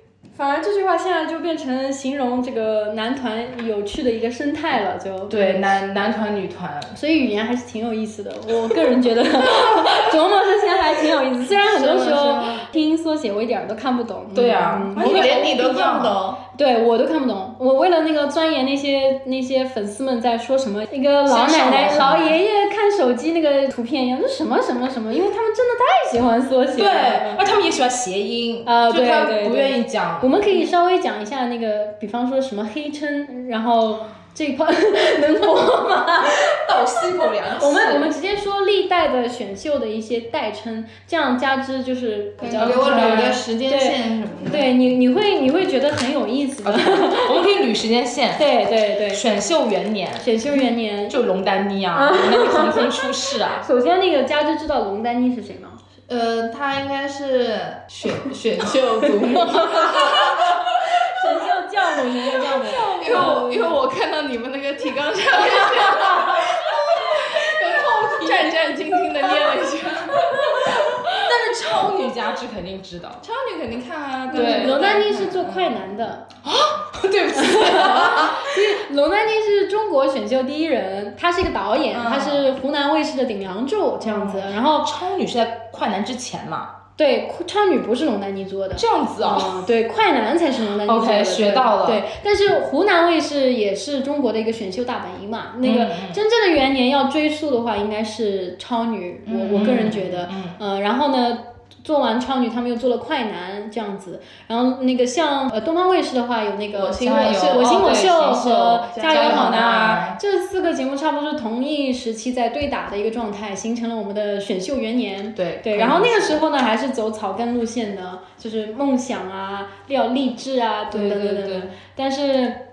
反而这句话现在就变成形容这个男团有趣的一个生态了，就对，男男团女团，所以语言还是挺有意思的，我个人觉得 琢磨这些还挺有意思。虽然很多时候拼音缩写我一点儿都看不懂，对啊嗯啊你连你都看不不一懂，对我都看不懂。我为了那个钻研那些那些粉丝们在说什么，那个老奶奶、先上网老爷爷看手机那个图片一样，这什么什么什么，因为他们真的太喜欢缩写对，了。而他们也喜欢谐音，啊就对他对们不对愿意讲我们可以稍微讲一下那个，比方说什么黑称，然后这一块 能播吗？倒吸口凉气。我们我们直接说历代的选秀的一些代称，这样加之就是比较嗯给我呃捋个时间线什么的。对你你会你会觉得很有意思 的。我们可以捋时间线，对对对，选秀元年选秀元年，就龙丹妮啊，龙丹妮横空出世 啊。首先那个加之知道龙丹妮是谁吗？呃，他应该是选选秀组 目，选秀教母，选秀教母，因为我因为我看到你们那个提纲上面， 战战兢兢的念了一下。但是超女加之肯定知道， 超女肯定看啊，对龙丹妮是做快男的，对不起，龙丹妮是中国选秀第一人，她是一个导演，嗯她是湖南卫视的顶梁柱这样子。然后哦超女是在快男之前嘛，对，超女不是龙丹妮做的，这样子哦。啊，对，快男才是龙丹妮做的 OK，对学到了对，但是湖南卫视也是中国的一个选秀大本营嘛。那嗯个真正的元年要追溯的话，应该是超女，我我个人觉得，嗯呃，然后呢？做完超女，他们又做了快男这样子，然后那个像呃东方卫视的话，有那个我行加我油秀我行我秀哦对行和秀加加油油好好男男儿儿这四个节目差不多是同一时期在对打的一个状态，形成了我们的选秀元年。对对，可以然后那个时候呢，还是走草根路线的，就是梦想啊、要励志啊，等等等对对等对。但是，